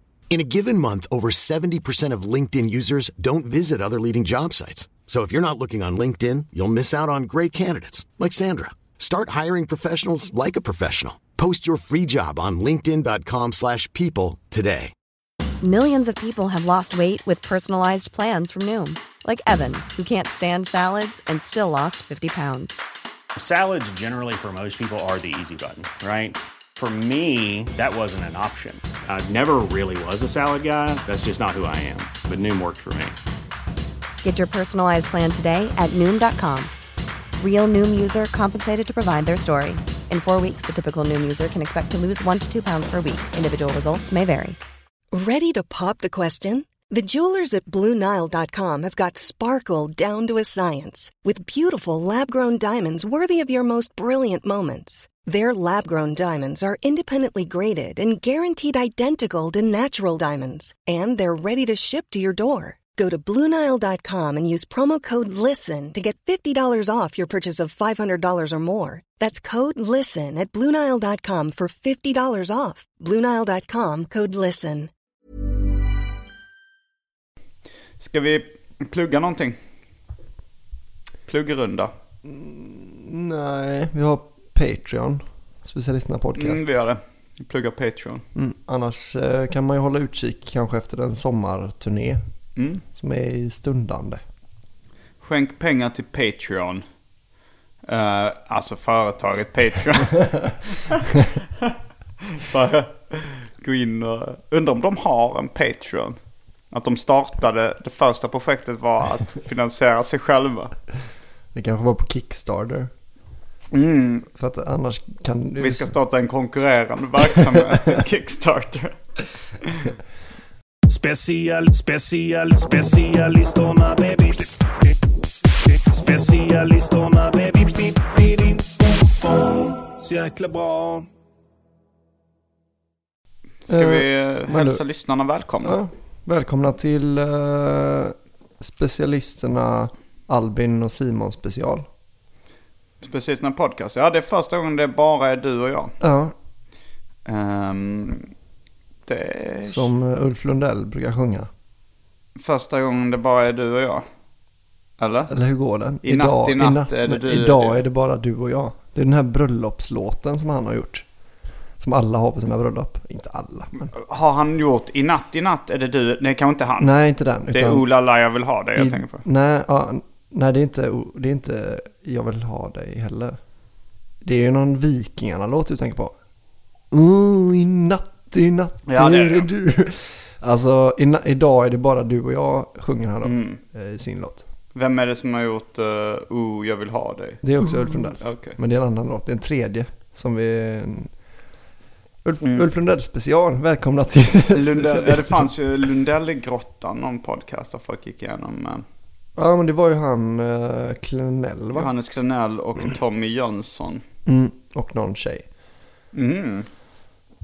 In a given month, over 70% of LinkedIn users don't visit other leading job sites. So if you're not looking on LinkedIn, you'll miss out on great candidates like Sandra. Start hiring professionals like a professional. Post your free job on linkedin.com/people today. Millions of people have lost weight with personalized plans from Noom, like Evan, who can't stand salads and still lost 50 pounds. Salads, generally, for most people, are the easy button, right? For me, that wasn't an option. I never really was a salad guy. That's just not who I am. But Noom worked for me. Get your personalized plan today at Noom.com. Real Noom user compensated to provide their story. In four weeks, the typical Noom user can expect to lose one to two pounds per week. Individual results may vary. Ready to pop the question? The jewelers at BlueNile.com have got sparkle down to a science with beautiful lab grown diamonds worthy of your most brilliant moments. Their lab grown diamonds are independently graded and guaranteed identical to natural diamonds, and they're ready to ship to your door. Go to BlueNile.com and use promo code LISTEN to get $50 off your purchase of $500 or more. That's code LISTEN at BlueNile.com for $50 off. BlueNile.com code LISTEN. Ska vi plugga någonting? Pluggrunda. Nej, vi har Patreon. Specialisterna podcast. Mm, vi gör det. Vi pluggar Patreon. Mm, annars eh, kan man ju hålla utkik kanske efter en sommarturné. Mm. Som är i stundande. Skänk pengar till Patreon. Uh, alltså företaget Patreon. Bara gå in och... Undrar om de har en Patreon. Att de startade, det första projektet var att finansiera sig själva. Det kanske var på Kickstarter. Mm. För att annars kan du... Vi ska starta en konkurrerande verksamhet, Kickstarter. Special, special, specialisterna baby. Specialisterna baby. Så jäkla bra. Ska vi eh, hälsa du- lyssnarna välkomna? Ja, välkomna till eh, specialisterna Albin och Simon special. När podcast. Ja, det är första gången det bara är du och jag. Ja, Ehm, det som eh, Ulf Lundell brukar sjunga. första gången det bara är du och jag. Eller? Eller hur går den? I natt, i natt är det du- Idag är det bara du och jag. Det är den här bröllopslåten som han har gjort. Som alla har på sina bröllop. Inte alla, men... Har han gjort I natt, i natt är det du? Nej, kanske inte han. Nej, inte den. det är Ola la jag vill ha det jag i- tänker på. Nej, ja, nej det, är inte, det är inte Jag vill ha dig heller. Det är ju någon Vikingarna-låt du tänker på. Mm, I natt, i natt Ja, det är det. du. Alltså, i, idag är det bara du och jag sjunger han då. Mm. eh, I sin låt. Vem är det som har gjort uh, Oh, jag vill ha dig? Det är också Ulf Lundell. Okej. Men det är en annan låt. Det är en tredje. Som vi... Ulf, Mm. Ulf Lundell special. Välkomna till Lundell, ja, det fanns ju Lundellgrottan, någon podcast där folk gick igenom. eh, Ja, men det var ju han uh, Klenell va? Johannes Klenell och Tommy Jönsson. Mm, och någon tjej. Mm.